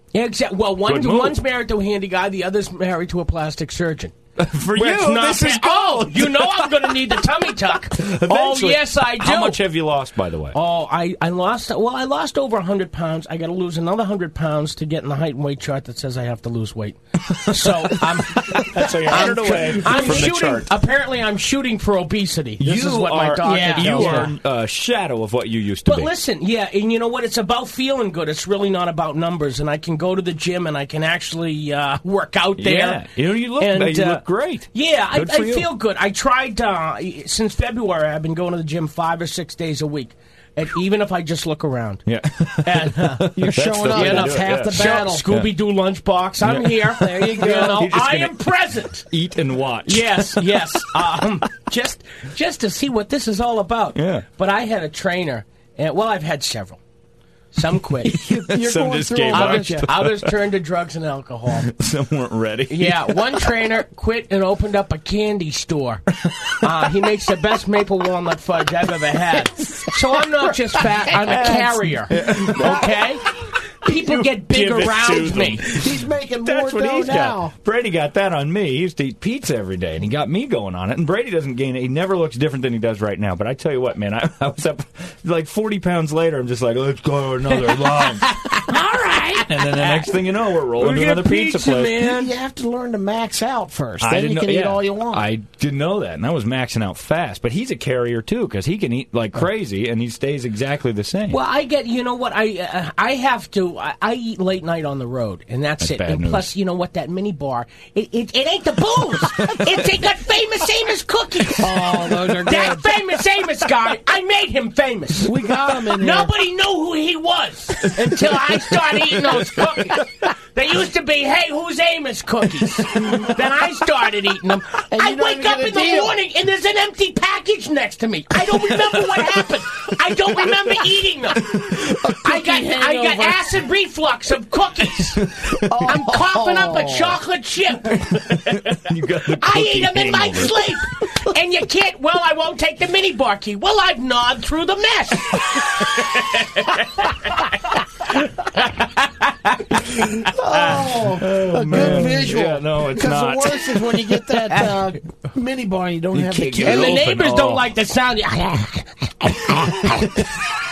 Yeah, exact- Well, one, Good move. one's married to a handy guy, the other's married to a plastic surgeon. For Which you, not this is bad. Oh, gold. you know I'm going to need the tummy tuck. oh, Eventually. yes, I do. How much have you lost, by the way? Oh, I, I lost. Well, I lost over 100 pounds. I got to lose another 100 pounds to get in the height and weight chart that says I have to lose weight. So I'm, so you're I'm, hundred away I'm from shooting. the chart. Apparently, I'm shooting for obesity. This you is what are, my doctor yeah, you tells me. are a shadow of what you used to But be. listen, yeah, and you know what? It's about feeling good. It's really not about numbers. And I can go to the gym and I can actually uh, work out there. yeah, you know you look And, you uh, look great. Yeah, I, Good for I you. feel good. I tried uh, since February. I've been going to the gym five or six days a week, and even if I just look around, Yeah. and, uh, You're showing the up. way to That's do it, half yeah. the battle. Scooby Doo lunchbox. I'm here. There you go. You're just I gonna- am present. Eat and watch. Yes, yes. Um, just just to see what this is all about. Yeah. But I had a trainer, and well, I've had several. Some quit. You're Some going just through gave a up. lot, others, Jeff. others turned to drugs and alcohol. Some weren't ready. Yeah, one trainer quit and opened up a candy store. Uh, he makes the best maple walnut fudge I've ever had. So I'm not just fat; I'm a carrier. Okay, people get big give it to around them. me. He's making more That's what dough he's now. got. Brady got that on me. He used to eat pizza every day, and he got me going on it. And Brady doesn't gain; he never looks different than he does right now. But I tell you what, man, I, I was up like forty pounds later. I'm just like, let's go another lunch. All right, and then the next thing you know, we're rolling we're to another gonna pizza, pizza, place. man. You have to learn to max out first. Then you can eat yeah. all you want. I didn't know that, and I was maxing out fast. But he's a carrier too, because he can eat like crazy, and he stays exactly the same. Well, I get you know what I uh, I have to I, I eat late night on the road and that's, it. bad and news. plus, you know what that mini bar it it, it ain't the booze. it's they got famous Amos cookies. oh, those are That good. famous Amos guy, I made him famous. we got him in here. Nobody knew who he was until I started eating those cookies. They used to be, hey, who's Amos cookies? then I started eating them. And you I don't wake even up get a in the deal. morning and there's an empty package next to me. I don't remember what happened. I don't remember eating them. I got I got hangover. Oh. acid reflux of cookies. I'm coughing up a chocolate chip. you got the I cookie ate them in my hangover. sleep. And you can't, well, I won't take the mini bar key. Well, I've gnawed through the mess. Oh, a good visual. Yeah, no, it's Because not. the worst is when you get that uh, mini bar and you don't have the can't get key. And the open. neighbors Oh. don't like the sound.